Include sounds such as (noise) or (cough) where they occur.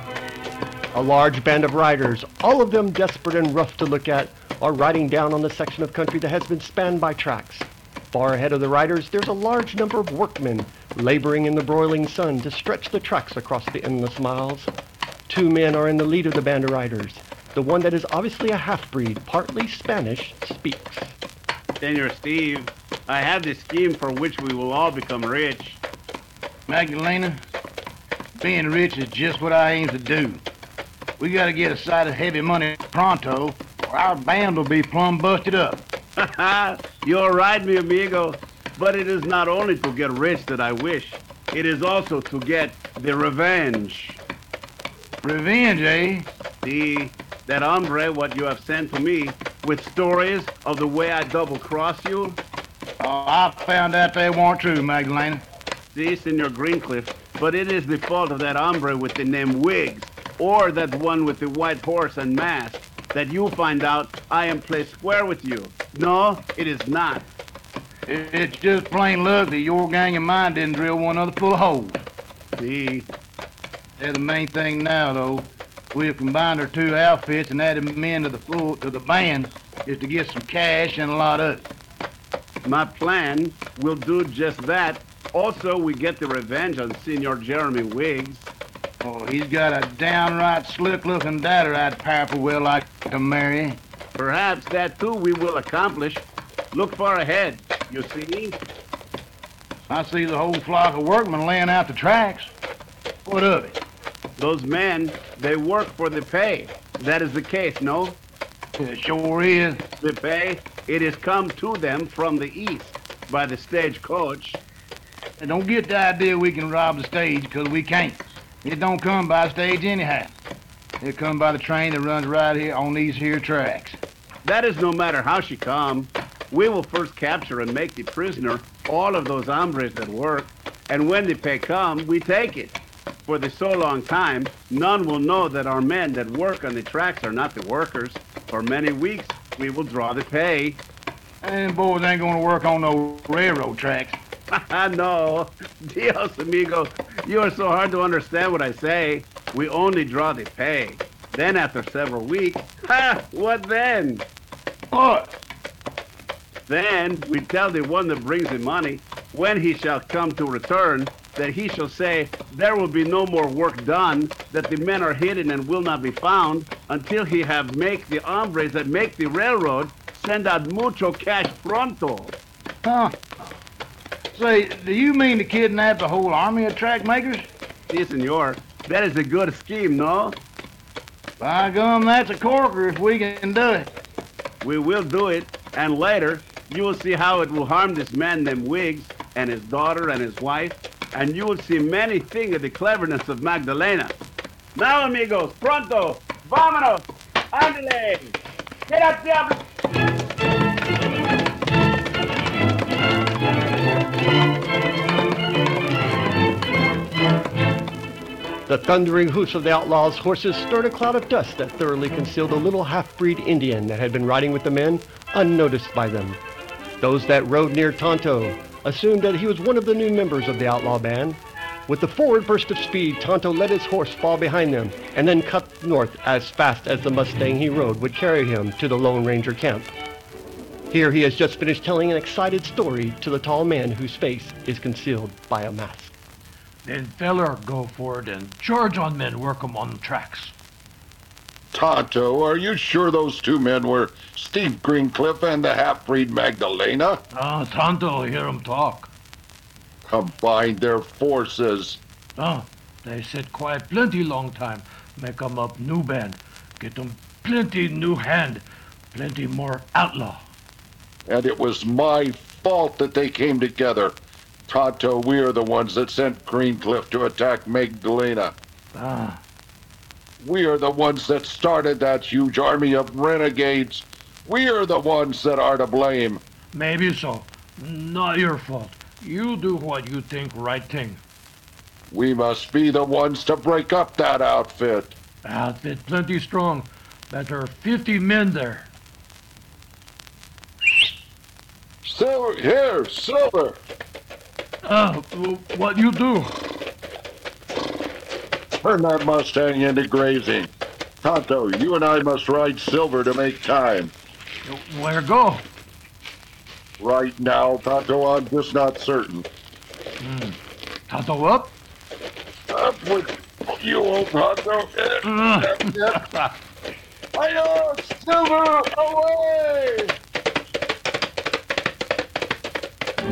A large band of riders, all of them desperate and rough to look at, are riding down on the section of country that has been spanned by tracks. Far ahead of the riders, there's a large number of workmen laboring in the broiling sun to stretch the tracks across the endless miles. Two men are in the lead of the band of riders. The one that is obviously a half-breed, partly Spanish, speaks. Senor Steve, I have this scheme for which we will all become rich. Magdalena, being rich is just what I aim to do. We gotta get a sight of heavy money pronto, or our band will be plumb busted up. (laughs) You're right, mi amigo. But it is not only to get rich that I wish. It is also to get the revenge. Revenge, eh? The that hombre what you have sent to me with stories of the way I double-cross you. Oh, I found out they weren't true, Magdalena. See, Senor Greencliff, but it is the fault of that hombre with the name Wiggs, or that one with the white horse and mask, that you find out I am placed square with you. No, it is not. It's just plain luck that your gang and mine didn't drill one other full of holes. See, They're the main thing now, though. We have combined our two outfits and added men to the full to the band is to get some cash and a lot of it. my plan will do just that. Also, we get the revenge on Senor Jeremy Wiggs. Oh, he's got a downright slick-looking daughter I'd powerful well like to marry. Perhaps that too we will accomplish. Look far ahead, you see? I see the whole flock of workmen laying out the tracks. What of it? Those men, they work for the pay. That is the case, no? It sure is. The pay, it is come to them from the east by the stagecoach. And don't get the idea we can rob the stage, 'cause we can't. It don't come by stage anyhow. It come by the train that runs right here on these here tracks. That is no matter how she come. We will first capture and make the prisoner all of those hombres that work, and when the pay come, we take it. For the so long time, none will know that our men that work on the tracks are not the workers. For many weeks, we will draw the pay. And boys ain't gonna work on no railroad tracks. (laughs) no, Dios amigo, you are so hard to understand what I say. We only draw the pay. Then after several weeks, (laughs) ha, what then? Then we tell the one that brings the money, when he shall come to return, that he shall say, there will be no more work done, that the men are hidden and will not be found, until he have make the hombres that make the railroad send out mucho cash pronto. Huh? Say, do you mean to kidnap the whole army of track makers? Si, senor. That is a good scheme, no? By gum, that's a corker if we can do it. We will do it, and later you will see how it will harm this man named Wiggs and his daughter and his wife, and you will see many things of the cleverness of Magdalena. Now, amigos, pronto, vámonos, ándale, get up, diablo. The thundering hoofs of the outlaws' horses stirred a cloud of dust that thoroughly concealed the little half-breed Indian that had been riding with the men, unnoticed by them. Those that rode near Tonto assumed that he was one of the new members of the outlaw band. With the forward burst of speed, Tonto let his horse fall behind them and then cut north as fast as the Mustang he rode would carry him to the Lone Ranger camp. Here he has just finished telling an excited story to the tall man whose face is concealed by a mask. Then feller go for it and charge on men work 'em on the tracks. Tonto, are you sure those two men were Steve Greencliff and the half-breed Magdalena? Ah, Tonto hear 'em talk. Combine their forces. Ah, they sit quiet plenty long time. Make 'em up new band. Get 'em plenty new hand. Plenty more outlaw. And it was my fault that they came together. Tonto, we are the ones that sent Greencliff to attack Magdalena. Ah, We are the ones that started that huge army of renegades. We are the ones that are to blame. maybe so. Not your fault. You do what you think right thing. We must be the ones to break up that outfit. Outfit plenty strong. Better 50 men there. Silver, here, Silver. Ah, what you do? Turn that Mustang into grazing. Tonto, you and I must ride Silver to make time. Where go? Right now, Tonto, I'm just not certain. Tonto up? Up with you, old Tonto. Ah. (laughs) I know, Silver, away!